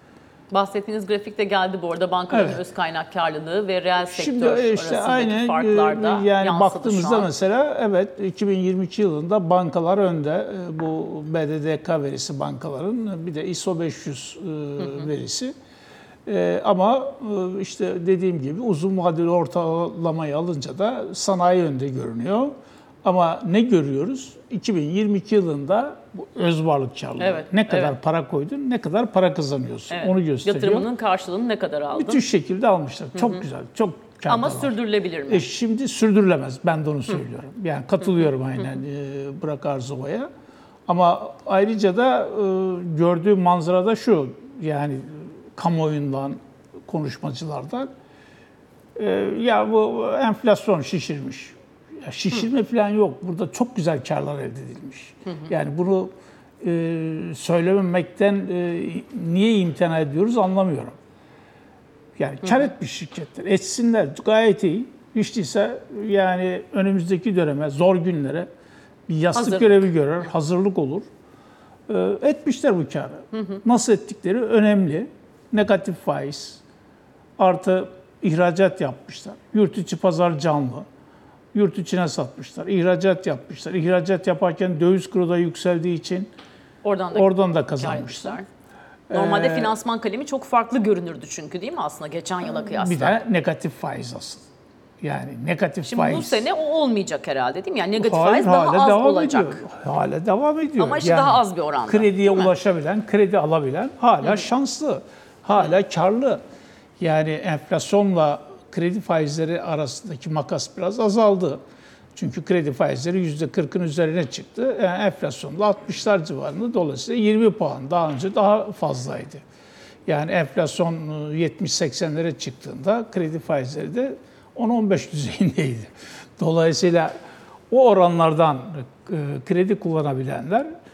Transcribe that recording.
Bahsettiğiniz grafik de geldi bu arada bankaların Evet. öz kaynak karlılığı ve reel sektör Şimdi e, işte arasındaki aynen farklar da e, yani baktığımızda mesela evet 2022 yılında bankalar önde. E, Bu BDDK verisi bankaların bir de ISO 500 e, verisi. E, ama e, işte dediğim gibi uzun vadeli ortalamayı alınca da sanayi önde görünüyor. Ama ne görüyoruz? 2022 yılında bu öz varlık karlılığı. Evet, ne kadar evet. para koydun, ne kadar para kazanıyorsun. Evet. Onu gösteriyor. Yatırımının karşılığını ne kadar aldın? Müthiş şekilde almışlar. Çok güzel, çok. Ama sürdürülebilir mi? E şimdi sürdürülemez. Ben de onu söylüyorum. Yani katılıyorum aynen e, Burak Arzova'ya. Ama ayrıca da e, gördüğüm manzara da şu. Yani kamuoyundan, konuşmacılardan. e, ya bu enflasyon şişirmiş. Ya şişirme falan yok. Burada çok güzel karlar elde edilmiş. Yani bunu e, söylememekten e, niye imtina ediyoruz anlamıyorum. Yani kar etmiş şirketler. Etsinler gayet iyi. Hiç değilse yani önümüzdeki döneme, zor günlere bir yastık Hazırlık. görevi görür, hazırlık olur. Ee, etmişler bu karı. Nasıl ettikleri önemli. Negatif faiz, artı ihracat yapmışlar. Yurt içi pazar canlı. Yurt içine satmışlar. İhracat yapmışlar. İhracat yaparken döviz kuru da yükseldiği için Oradan da oradan da kazanmışlar. Normalde Ee, finansman kalemi çok farklı görünürdü çünkü değil mi aslında geçen yıla kıyasla? Bir de negatif faiz asıl. Yani negatif Şimdi faiz. bu sene o olmayacak herhalde değil mi? Yani negatif Hayır, faiz daha az devam olacak. Ediyor. Hala devam ediyor. Ama işte daha az bir oranda, Krediye ulaşabilen, kredi alabilen hala şanslı. Hala karlı. Yani enflasyonla kredi faizleri arasındaki makas biraz azaldı. Çünkü kredi faizleri %40'ın üzerine çıktı. Yani enflasyonda 60'lar civarında dolayısıyla 20 puan. Daha önce daha fazlaydı. Yani enflasyon e, 70-80'lere çıktığında kredi faizleri de 10-15 düzeyindeydi. Dolayısıyla o oranlardan e, kredi kullanabilenler